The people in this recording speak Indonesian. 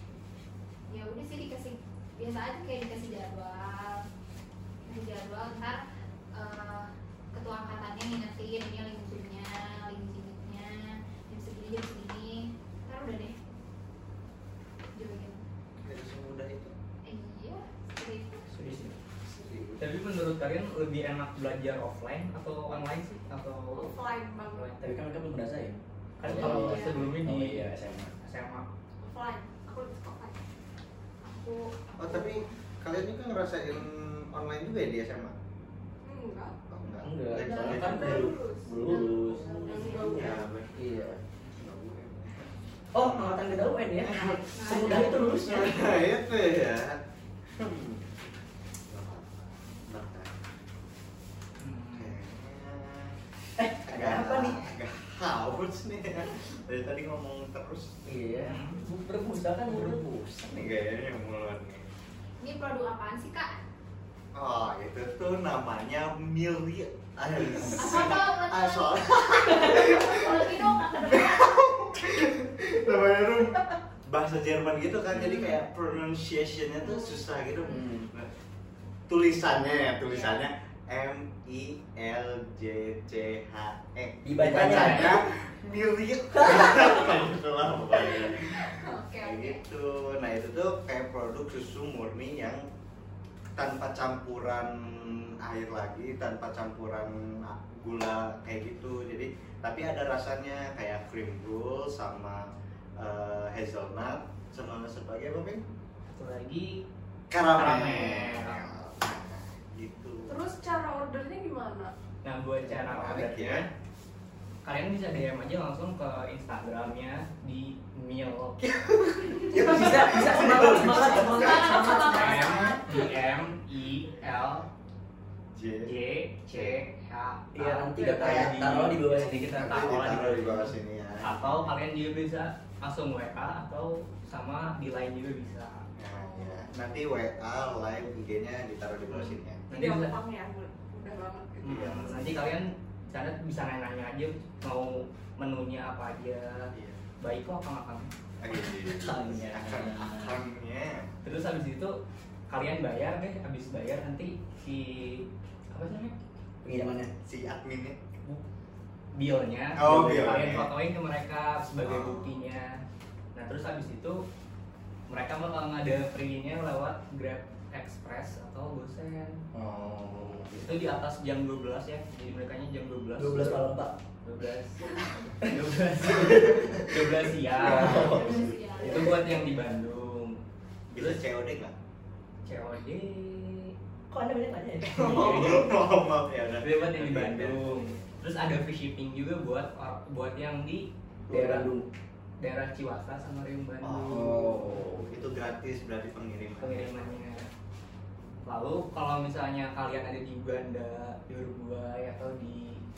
ya udah sih dikasih biasa aja kayak dikasih jadwal dikasih jadwal ntar eh, ketua angkatannya ngingetin ini link zoomnya link zoomnya jam segini jam segini ntar udah deh join Dari semudah itu. eh, iya seperti itu. Serius ya? Serius. tapi menurut kalian lebih enak belajar offline atau online sih atau Offline banget. online Tapi kan mereka belum berasa ya. kan kalau Iya. sebelumnya Oh, di iya SMA. SMA Offline. Aku lebih suka offline. aku Oh tapi kalian juga ngerasain online juga ya di SMA? Enggak. Oh, enggak. Enggak. Lain Enggak. soalnya Kan kan baru lulus. belum lulus. Ya, Iya. bener. Oh, angkatan kita UN ya. Semudah itu lulusnya. Nah, itu ya. Hmm. Hmm. Eh, ada apa nih? Agak haus nih ya. Dari tadi ngomong terus Iya. Berbusa kan buru. bosan nih kayaknya mulut nih. ini produk apaan sih kak Oh, itu tuh namanya Milia. Apa dong? Ah, soalnya kalau itu nggak kedengeran namanya tuh bahasa Jerman gitu kan jadi kayak pronunciationnya tuh susah gitu Hmm. Nah, tulisannya ya tulisannya M I L J C H E Dibacanya. milik gitu lah pokoknya Oke kayak oke. gitu nah itu tuh kayak produk susu murni yang tanpa campuran air lagi tanpa campuran gula kayak gitu jadi tapi ada rasanya kayak cream roll sama eh, hazelnut sama sebagai apa Bing? Satu lagi karamel Karamel. gitu Terus cara ordernya gimana? nah buat cara Menarik ya. ordernya kalian bisa DM aja langsung ke Instagramnya di meal bisa bisa semangat semangat semangat semangat semangat. M D M I L J J C H A. Iya nanti gak kayak taruh di bawah sini kita. nanti ditaruh di bawah sini ya atau kalian juga bisa langsung WA atau sama di lain juga bisa Nah, ya. nanti WA live IG-nya ditaruh di bawah sini ya nanti bisa gampang ya, udah banget gitu. Iya, Hmm, nanti kalian sana bisa nanya aja mau menunya apa aja Iya. baik kok apa makan Tanya. Akan-akannya. terus habis itu kalian bayar deh habis bayar nanti si apa sih namanya Pengirimannya. si adminnya billnya Oh, bill kalian billnya. fotoin ke mereka sebagai Oh. buktinya nah terus habis itu mereka bakal ngada free-nya lewat Grab Express atau Gosen Oh. itu di atas jam 12 ya jadi mereka jam 12 Dua belas malam pak. 12 12 12 siang Terus ya. itu buat yang di Bandung Gitu, Bisa COD nggak? COD Kok anda banyak tanya ya? Maaf, maaf ya. udah. itu buat Oh, yang di Bandung terus ada free shipping juga buat buat yang di Daerah Bandung. daerah Ciwasa sama Riung Bandung Oh, itu gratis berarti pengiriman. pengirimannya lalu kalau misalnya kalian ada di Uganda di Uruguay atau di